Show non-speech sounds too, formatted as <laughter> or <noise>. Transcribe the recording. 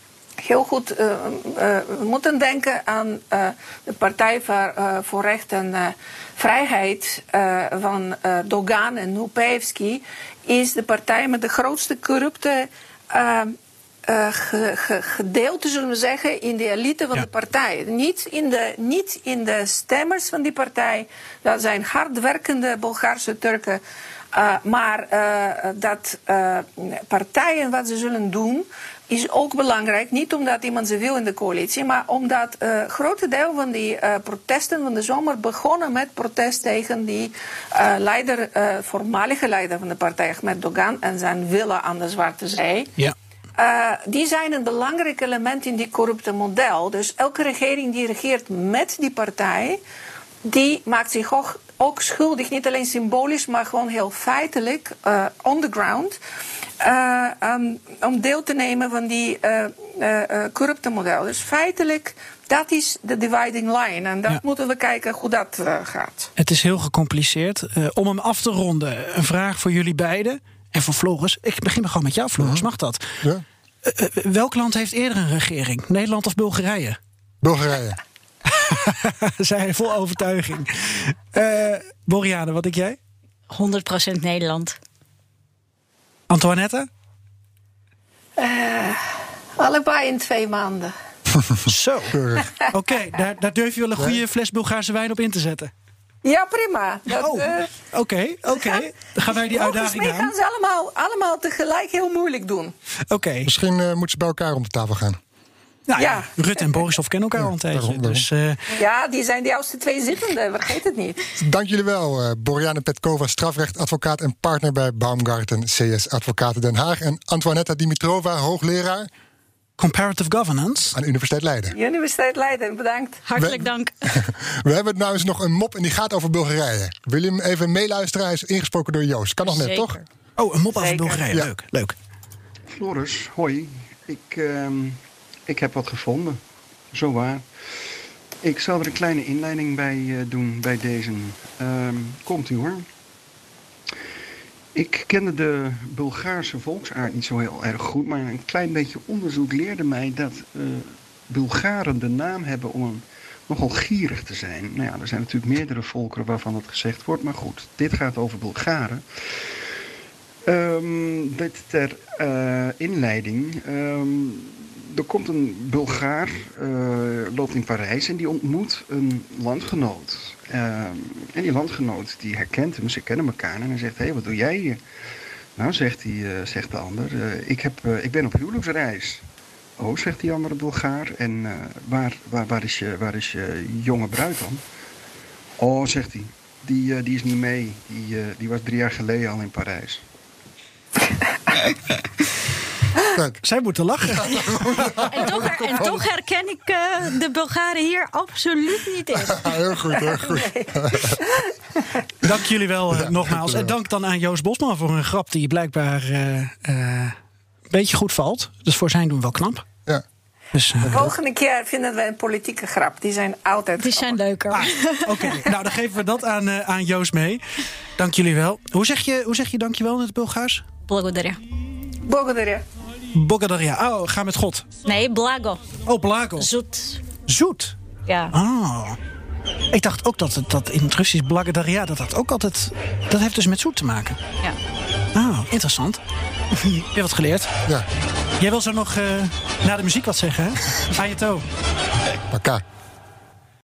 heel goed uh, uh, we moeten denken aan uh, de Partij voor, voor Recht en Vrijheid van Dogan en Nupevski. Is de partij met de grootste corrupte ge, ge, gedeelte, zullen we zeggen, in de elite van ja. de partij. Niet in de, niet in de stemmers van die partij. Dat zijn hardwerkende Bulgaarse Turken. maar dat partijen wat ze zullen doen is ook belangrijk. Niet omdat iemand ze wil in de coalitie, maar omdat een uh, grote deel van die uh, protesten van de zomer begonnen met protest tegen die uh, leider, voormalige leider van de partij, Ahmed Dogan, en zijn willen aan de Zwarte Zee. Ja. Uh, die zijn een belangrijk element in die corrupte model. Dus elke regering die regeert met die partij, die maakt zich ook, ook schuldig, niet alleen symbolisch, maar gewoon heel feitelijk, uh, on the ground, uh, um, om deel te nemen van die corrupte model. Dus feitelijk, dat is de dividing line. En dat ja. moeten we kijken hoe dat gaat. Het is heel gecompliceerd. om hem af te ronden, een vraag voor jullie beiden. En voor Floris, ik begin gewoon met jou, Floris, uh-huh. mag dat? Ja. Uh, welk land heeft eerder een regering? Nederland of Bulgarije? Bulgarije. <laughs> Zij vol overtuiging. Uh, Boriane, wat denk jij? 100% Nederland. Antoinette? Uh, allebei in twee maanden. <laughs> Zo. Oké, okay, daar, daar durf je wel een goede fles Bulgaarse wijn op in te zetten. Ja, prima. Oké, oké. Uh, okay, okay. Dan gaan wij die uitdaging aan. gaan ze allemaal, allemaal tegelijk heel moeilijk doen. Oké. Okay. Misschien uh, moeten ze bij elkaar om de tafel gaan. Nou ja, ja. Rutte en Borisov kennen elkaar al een tijdje. Dus, uh... Ja, die zijn de oudste twee zittenden, vergeet het niet. Dank jullie wel, uh, Boriane Petkova, strafrechtadvocaat en partner bij Baumgarten CS Advocaten Den Haag. En Antoinetta Dimitrova, hoogleraar Comparative Governance. Aan Universiteit Leiden. Universiteit Leiden, bedankt. Hartelijk dank. We <laughs> hebben nou eens nog een mop en die gaat over Bulgarije. Wil je hem even meeluisteren? Hij is ingesproken door Joost. Kan nog net, toch? Oh, een mop over Bulgarije. Ja. Leuk, leuk. Floris, hoi. Ik, uh, ik heb wat gevonden. Zo waar. Ik zal er een kleine inleiding bij uh, doen bij deze. Uh, komt u hoor. Ik kende de Bulgaarse volksaard niet zo heel erg goed, maar een klein beetje onderzoek leerde mij dat uh, Bulgaren de naam hebben om nogal gierig te zijn. Nou ja, er zijn natuurlijk meerdere volkeren waarvan het gezegd wordt, maar goed, dit gaat over Bulgaren. Um, dit ter uh, inleiding. Um, er komt een Bulgaar, uh, loopt in Parijs en die ontmoet een landgenoot. Uh, en die landgenoot die herkent hem, ze kennen elkaar en hij zegt: Hé, hey, wat doe jij hier? Nou, zegt, hij, uh, zegt de ander: ik, heb, ik ben op huwelijksreis. Oh, zegt die andere Bulgaar. En waar, waar, waar, is je, waar is je jonge bruid dan? Oh, zegt hij: Die, die is niet mee. Die, die was drie jaar geleden al in Parijs. <laughs> Zij moeten lachen. <laughs> En, toch, toch, herken ik eh, de Bulgaren hier absoluut niet in. <laughs> heel goed, heel goed. <laughs> Dank jullie wel eh, nogmaals. En dank dan aan Joost Bosman voor een grap die blijkbaar eh, een beetje goed valt. Dus voor zijn doen wel knap. Ja. Dus, de volgende keer vinden we een politieke grap. Die zijn altijd. Die zijn leuker. Ah, oké, nou dan geven we dat aan, aan Joost mee. Dank jullie wel. Hoe zeg je, hoe zeg je dankjewel in het Bulgaars? Благодаря. Благодаря. Bogadaria. Oh, ga met God. Nee, blago. Oh, blago. Zoet. Zoet? Ja. Oh. Ik dacht ook dat, dat in het Russisch blagadaria, dat dat ook altijd... Dat heeft dus met zoet te maken. Ja. Ah, interessant. <laughs> Je hebt wat geleerd. Ja. Jij wil zo nog uh, na de muziek wat zeggen, hè? <laughs> Ayato. Paka.